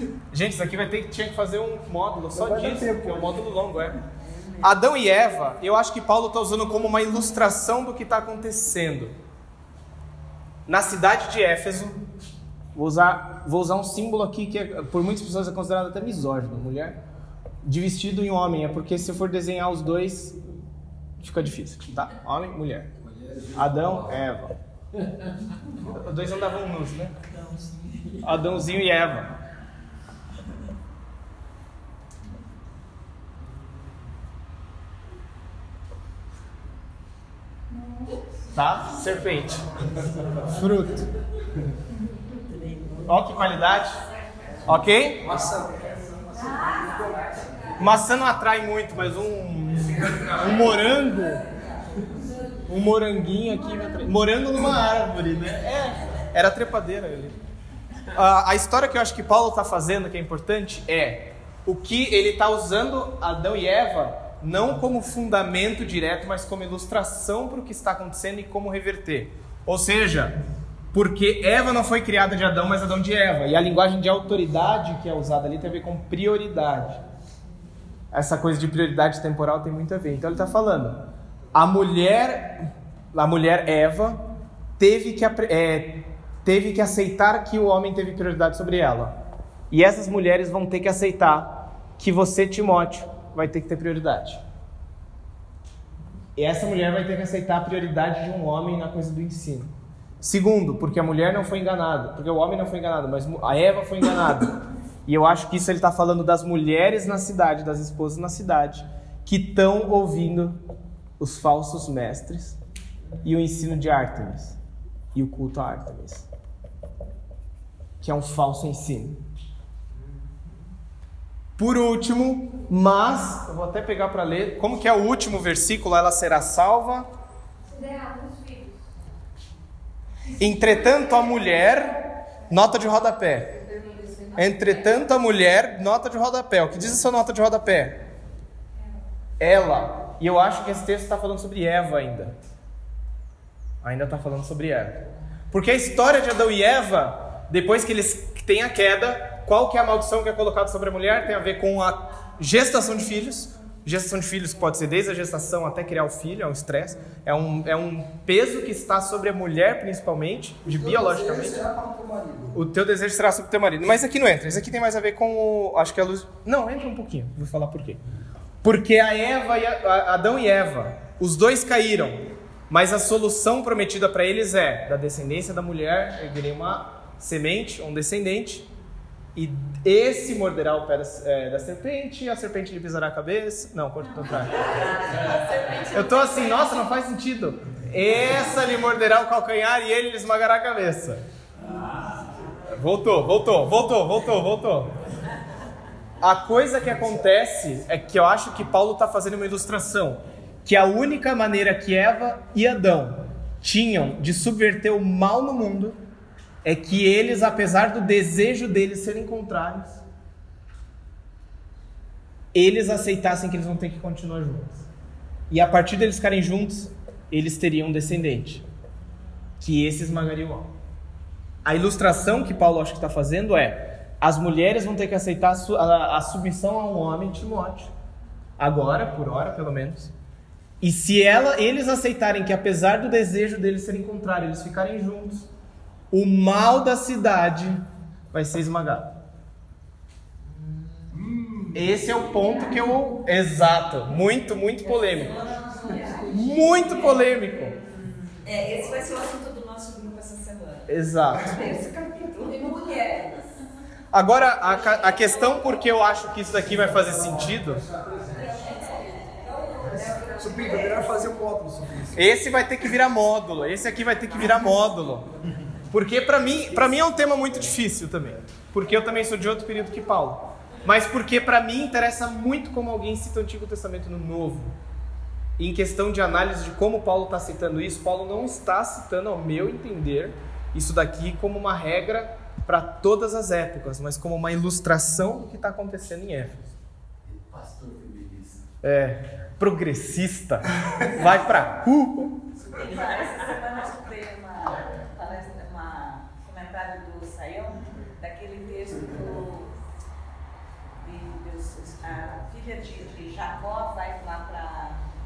Gente, isso aqui vai ter que tinha que fazer um módulo só disso, tempo, porque é um módulo longo, é. Adão e Eva, eu acho que Paulo está usando como uma ilustração do que está acontecendo. Na cidade de Éfeso, vou usar, vou usar um símbolo aqui que é, por muitas pessoas é considerado até misógino, mulher de vestido em homem, é porque se for desenhar os dois, fica difícil, tá? Homem, mulher. Adão, Eva. Os dois andavam nus, né? Adãozinho e Eva. Tá? Serpente. Fruto. Ó que qualidade. Ok? Maçã. Maçã não atrai muito, mas um, um morango. Um moranguinho aqui me atrai. Morango numa árvore, né? É, era trepadeira ali. A, a história que eu acho que Paulo está fazendo, que é importante, é o que ele está usando Adão e Eva não como fundamento direto, mas como ilustração para o que está acontecendo e como reverter. Ou seja, porque Eva não foi criada de Adão, mas Adão de Eva. E a linguagem de autoridade que é usada ali tem a ver com prioridade. Essa coisa de prioridade temporal tem muito a ver. Então ele está falando, a mulher, a mulher Eva teve que, é, teve que aceitar que o homem teve prioridade sobre ela. E essas mulheres vão ter que aceitar que você, Timóteo, vai ter que ter prioridade. E essa mulher vai ter que aceitar a prioridade de um homem na coisa do ensino. Segundo, porque a mulher não foi enganada, porque o homem não foi enganado, mas a Eva foi enganada. E eu acho que isso ele está falando das mulheres na cidade, das esposas na cidade, que estão ouvindo os falsos mestres e o ensino de Ártemis e o culto a Ártemis, que é um falso ensino. Por último, mas, eu vou até pegar para ler, como que é o último versículo? Ela será salva. Se der errado os filhos. Entretanto, a mulher, nota de rodapé. Entretanto, a mulher, nota de rodapé. O que diz essa nota de rodapé? Ela E eu acho que esse texto está falando sobre Eva ainda. Ainda está falando sobre Eva. Porque a história de Adão e Eva, depois que eles têm a queda, qual que é a maldição que é colocada sobre a mulher? Tem a ver com a gestação de filhos. Gestação de filhos pode ser desde a gestação até criar o filho, é um estresse. É um, é um peso que está sobre a mulher, principalmente, de biologicamente. Será para o teu marido. O teu desejo será sobre o teu marido. Mas aqui não entra. Isso aqui tem mais a ver com o. Acho que a luz. Não, entra um pouquinho. Vou falar por quê. Porque a Eva e a, Adão e Eva, os dois caíram. Mas a solução prometida para eles é: da descendência da mulher erguerei uma semente, um descendente, e esse morderá o pé da, é, da serpente, a serpente lhe pisará a cabeça. Não, conta o contrário. Eu tô assim, nossa, não faz sentido. Essa lhe morderá o calcanhar e ele lhe esmagará a cabeça. Voltou, voltou, voltou, voltou, voltou. A coisa que acontece é que eu acho que Paulo está fazendo uma ilustração. Que a única maneira que Eva e Adão tinham de subverter o mal no mundo é que eles, apesar do desejo deles serem contrários, eles aceitassem que eles vão ter que continuar juntos. E a partir deles ficarem juntos, eles teriam um descendente. Que esse esmagaria o mal. A ilustração que Paulo acho que está fazendo é: as mulheres vão ter que aceitar a- a submissão a um homem, Timóteo. Agora, por hora, pelo menos. E se ela, eles aceitarem que, apesar do desejo deles serem contrários, eles ficarem juntos, o mal da cidade vai ser esmagado. Esse é o ponto que eu. Exato. Muito, muito polêmico. Muito polêmico. É, esse vai ser o assunto do nosso grupo essa semana. Exato. Esse capítulo. Mulheres. Agora, a, a questão porque eu acho que isso daqui vai fazer sentido, Supimpa, melhor fazer o módulo sobre isso. esse vai ter que virar módulo, esse aqui vai ter que virar módulo. Porque pra mim, para mim é um tema muito difícil também. Porque eu também sou de outro período que Paulo. Mas porque pra mim interessa muito como alguém cita o Antigo Testamento no Novo. E em questão de análise de como Paulo está citando isso, Paulo não está citando, ao meu entender, isso daqui como uma regra para todas as épocas, mas como uma ilustração do que está acontecendo em Éfeso. Pastor feminista. É, progressista, vai semana eu escutei uma palestra, comentário do Saião, daquele texto do, de Deus, a filha de, de Jacó vai lá